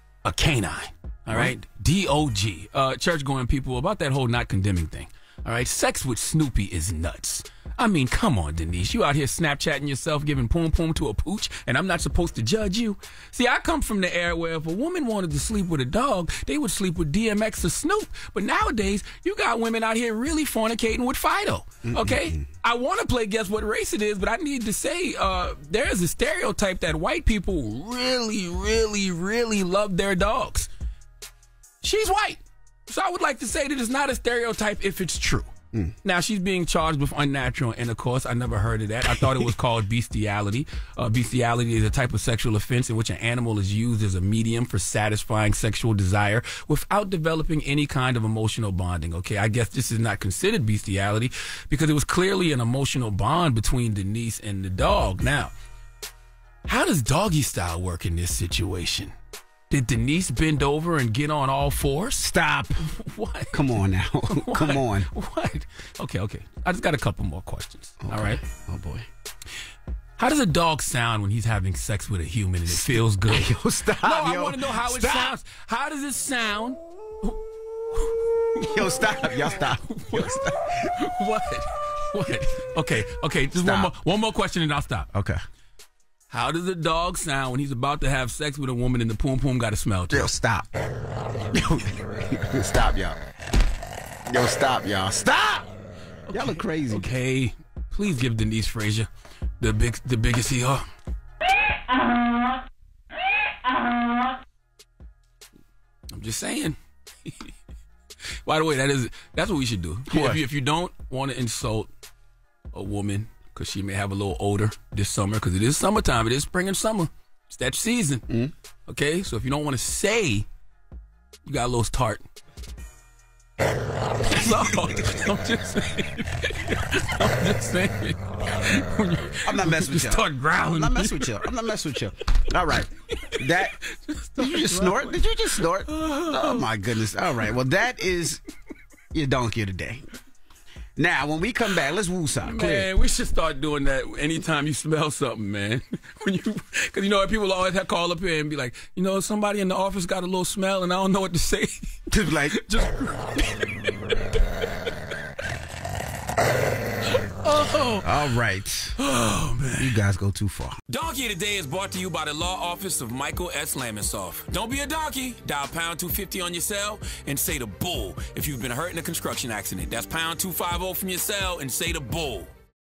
a canine. All right, D O G. Uh, church going people about that whole not condemning thing. All right, sex with Snoopy is nuts. I mean, come on, Denise. You out here Snapchatting yourself, giving poom poom to a pooch, and I'm not supposed to judge you. See, I come from the era where if a woman wanted to sleep with a dog, they would sleep with DMX or Snoop. But nowadays, you got women out here really fornicating with Fido. Okay? I want to play guess what race it is, but I need to say uh, there is a stereotype that white people really, really, really love their dogs. She's white. So I would like to say that it's not a stereotype if it's true. Now she's being charged with unnatural intercourse. I never heard of that. I thought it was called bestiality. Uh, bestiality is a type of sexual offense in which an animal is used as a medium for satisfying sexual desire without developing any kind of emotional bonding. Okay, I guess this is not considered bestiality because it was clearly an emotional bond between Denise and the dog. Now, how does doggy style work in this situation? Did Denise bend over and get on all fours? Stop. What? Come on now. Come on. What? Okay, okay. I just got a couple more questions. All right. Oh boy. How does a dog sound when he's having sex with a human and it feels good? Yo, stop. no, I want to know how it sounds. How does it sound? Yo, stop. Y'all stop. Yo, stop. What? What? Okay, okay. Just one more, one more question and I'll stop. Okay. How does a dog sound when he's about to have sex with a woman and the poom poom got to smell Yo, stop. Yo, stop, y'all. Yo, stop, y'all. Stop. Y'all look crazy. Okay, please give Denise Frazier the big, the biggest ER. I'm just saying. By the way, that is that's what we should do. If you, if you don't want to insult a woman because she may have a little odor this summer, because it is summertime, it is spring and summer, it's that season. Mm-hmm. Okay, so if you don't want to say you got a little tart. All. I'm just saying. I'm just saying. I'm not messing with you start growling. I'm not messing with you. I'm not messing with you. All right. That did you just snort? Did you just snort? Oh my goodness. All right. Well, that is your donkey of the day. Now, when we come back, let's woo some. Clear. Man, we should start doing that anytime you smell something, man. when you, because you know people always have call up here and be like, you know, somebody in the office got a little smell and I don't know what to say. Just like Just Oh. All right. Oh, man. You guys go too far. Donkey today is brought to you by the law office of Michael S. Lamonsoff. Don't be a donkey. Dial pound 250 on your cell and say the bull if you've been hurt in a construction accident. That's pound 250 from your cell and say the bull.